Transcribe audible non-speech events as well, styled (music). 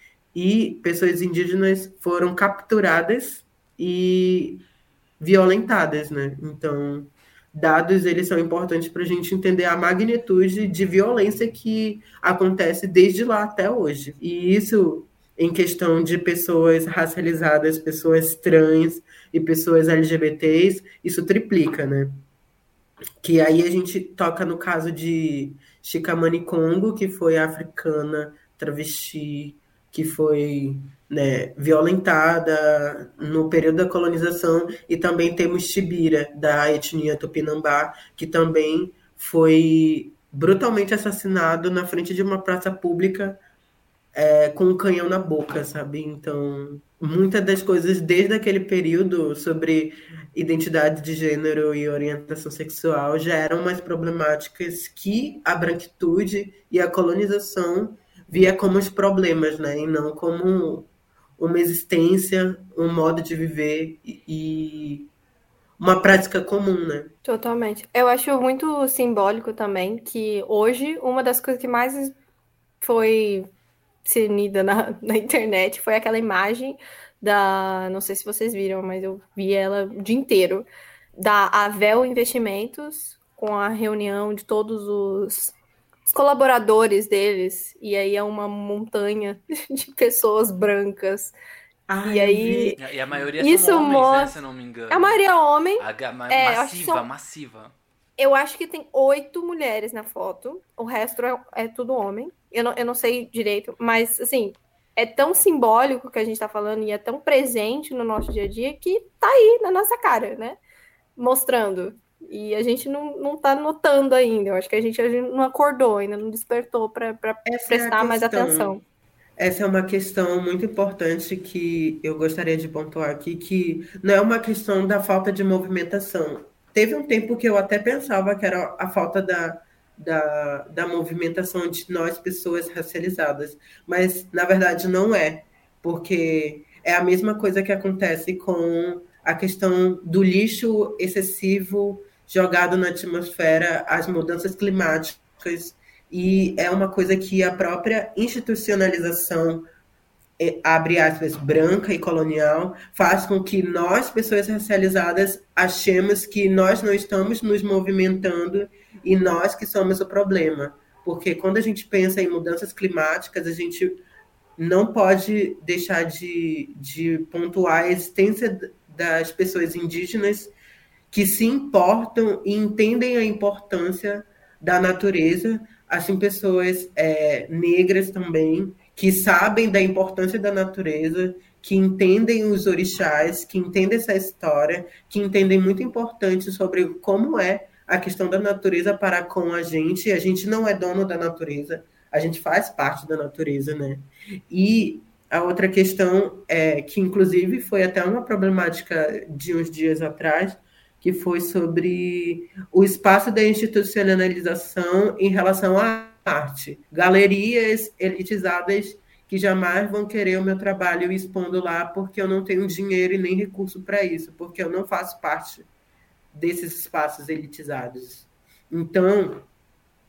e pessoas indígenas foram capturadas e violentadas, né? Então, dados eles são importantes para a gente entender a magnitude de violência que acontece desde lá até hoje. E isso em questão de pessoas racializadas, pessoas trans e pessoas LGBTs, isso triplica, né? Que aí a gente toca no caso de Chikamani Congo, que foi africana, travesti, que foi né, violentada no período da colonização, e também temos Tibira, da etnia Tupinambá, que também foi brutalmente assassinado na frente de uma praça pública é, com um canhão na boca, sabe? Então, muitas das coisas desde aquele período sobre identidade de gênero e orientação sexual já eram mais problemáticas que a branquitude e a colonização via como os problemas, né? E não como uma existência, um modo de viver e uma prática comum, né? Totalmente. Eu acho muito simbólico também que hoje uma das coisas que mais foi discernida na, (laughs) na internet foi aquela imagem da. Não sei se vocês viram, mas eu vi ela o dia inteiro. Da Avel Investimentos, com a reunião de todos os os colaboradores deles, e aí é uma montanha (laughs) de pessoas brancas. Ai, e aí. E a maioria isso são homens, né, mostra... né, se eu não me engano. A maioria é homem. A, é, massiva, são... massiva. Eu acho que tem oito mulheres na foto. O resto é, é, tudo homem. Eu não, eu não sei direito, mas assim, é tão simbólico que a gente tá falando e é tão presente no nosso dia a dia que tá aí na nossa cara, né? Mostrando e a gente não, não tá notando ainda. Eu acho que a gente, a gente não acordou, ainda não despertou para é prestar é mais atenção. Essa é uma questão muito importante que eu gostaria de pontuar aqui, que não é uma questão da falta de movimentação. Teve um tempo que eu até pensava que era a falta da, da, da movimentação de nós, pessoas racializadas, mas na verdade não é, porque é a mesma coisa que acontece com a questão do lixo excessivo jogado na atmosfera as mudanças climáticas e é uma coisa que a própria institucionalização é, abre aspas, branca e colonial, faz com que nós, pessoas racializadas, achemos que nós não estamos nos movimentando e nós que somos o problema. Porque quando a gente pensa em mudanças climáticas, a gente não pode deixar de, de pontuar a existência das pessoas indígenas que se importam e entendem a importância da natureza, assim pessoas é, negras também que sabem da importância da natureza, que entendem os orixás, que entendem essa história, que entendem muito importante sobre como é a questão da natureza para com a gente. A gente não é dono da natureza, a gente faz parte da natureza, né? E A outra questão é que, inclusive, foi até uma problemática de uns dias atrás, que foi sobre o espaço da institucionalização em relação à arte. Galerias elitizadas que jamais vão querer o meu trabalho expondo lá porque eu não tenho dinheiro e nem recurso para isso, porque eu não faço parte desses espaços elitizados. Então,